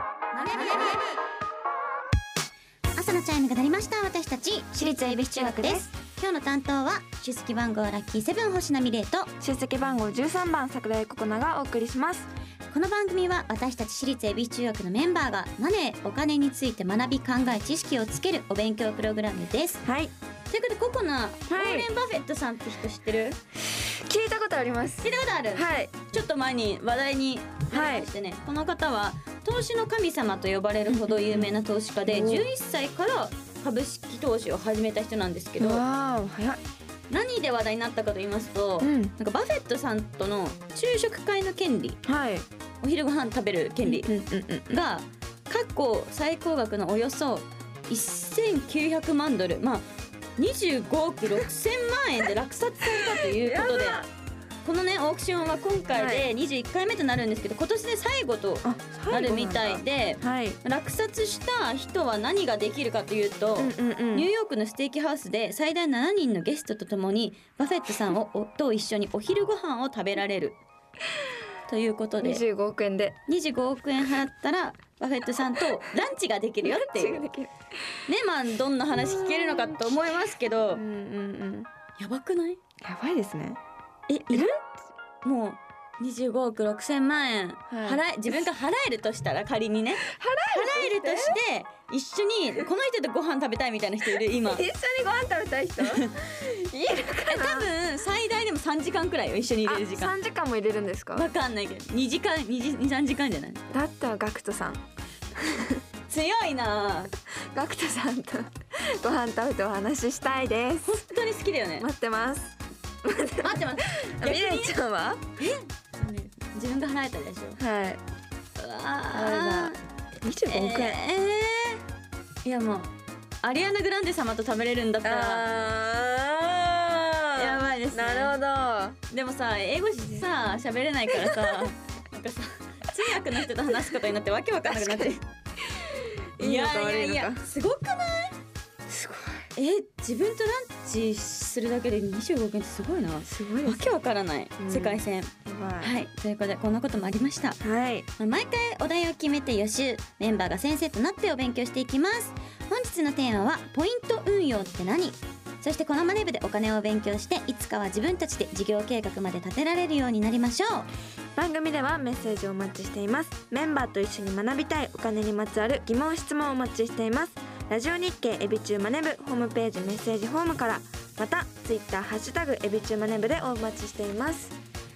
朝のチャイムが鳴りました私たち私立恵比寿中学です今日の担当は出席番号ラッキーセブン星名美玲と出席番号13番桜井ココナがお送りしますこの番組は私たち私立恵比寿中学のメンバーがマネーお金について学び考え知識をつけるお勉強プログラムですはいということでココナ、ウォーレン・バフェットさんって人知ってる聞いたことあります聞いたことある、はいちょっと前に話題になりましてね、この方は投資の神様と呼ばれるほど有名な投資家でうん11歳から株式投資を始めた人なんですけどわー早い何で話題になったかと言いますと、んなんかバフェットさんとの昼食会の権利はいお昼ご飯食べる権利うんうんうんが過去最高額のおよそ1900万ドルまあ25億6000万円で落札されたということでこのねオークションは今回で21回目となるんですけど今年で最後とあなるみたいではい落札した人は何ができるかというと、うんうニューヨークのステーキハウスで最大7人のゲストとともにバフェットさんをおと一緒にお昼ご飯を食べられるということで25億円で25億円払ったらバフェットさんとランチができるよっていうねできるまあどんな話聞けるのかと思いますけ うどんうんうんやばくないやばいですねえいるもう25億6,000万円はい払え、自分が払えるとしたら仮にね払えるとして一緒にこの人とご飯食べたいみたいな 人いる今一緒にご飯食べたい 人いるかえ多分最大でも3時間くらいよ一緒にいれる時間3時間も入れるんですかわかんないけど2時間23時間じゃないだったらガクトさん強いなあガクトさんとご飯食べてお話ししたいです本当に好きだよね 待ってます待って待ってミレイねちゃんは自分が払えたでしょはいああ二十五億円、えーいやもうアリアナ・グランデ様と食べれるんだったらあーやばいですねなるほでもさ英語さ喋れないから さなんかさ通訳の人と話すことになってわけわかんなくなってにいいのか悪いのかすごくないどすごいえ自分とランチするだけで25億円ってすごいなわすごいですけわからないうん世界線、はいということでこんなこともありましたいはいまあ毎回お題を決めて予習メンバーが先生となってお勉強していきます本日のテーマはポイント運用って何そしてこのマネ部でお金を勉強していつかは自分たちで事業計画まで立てられるようになりましょう番組ではメッセージをお待ちしていますメンバーと一緒に学びたいお金にまつわる疑問質問をお待ちしていますラジオ日経エビチューマネブホームページメッセージホームからまたツイッターハッシュタグエビチューマネブでお待ちしています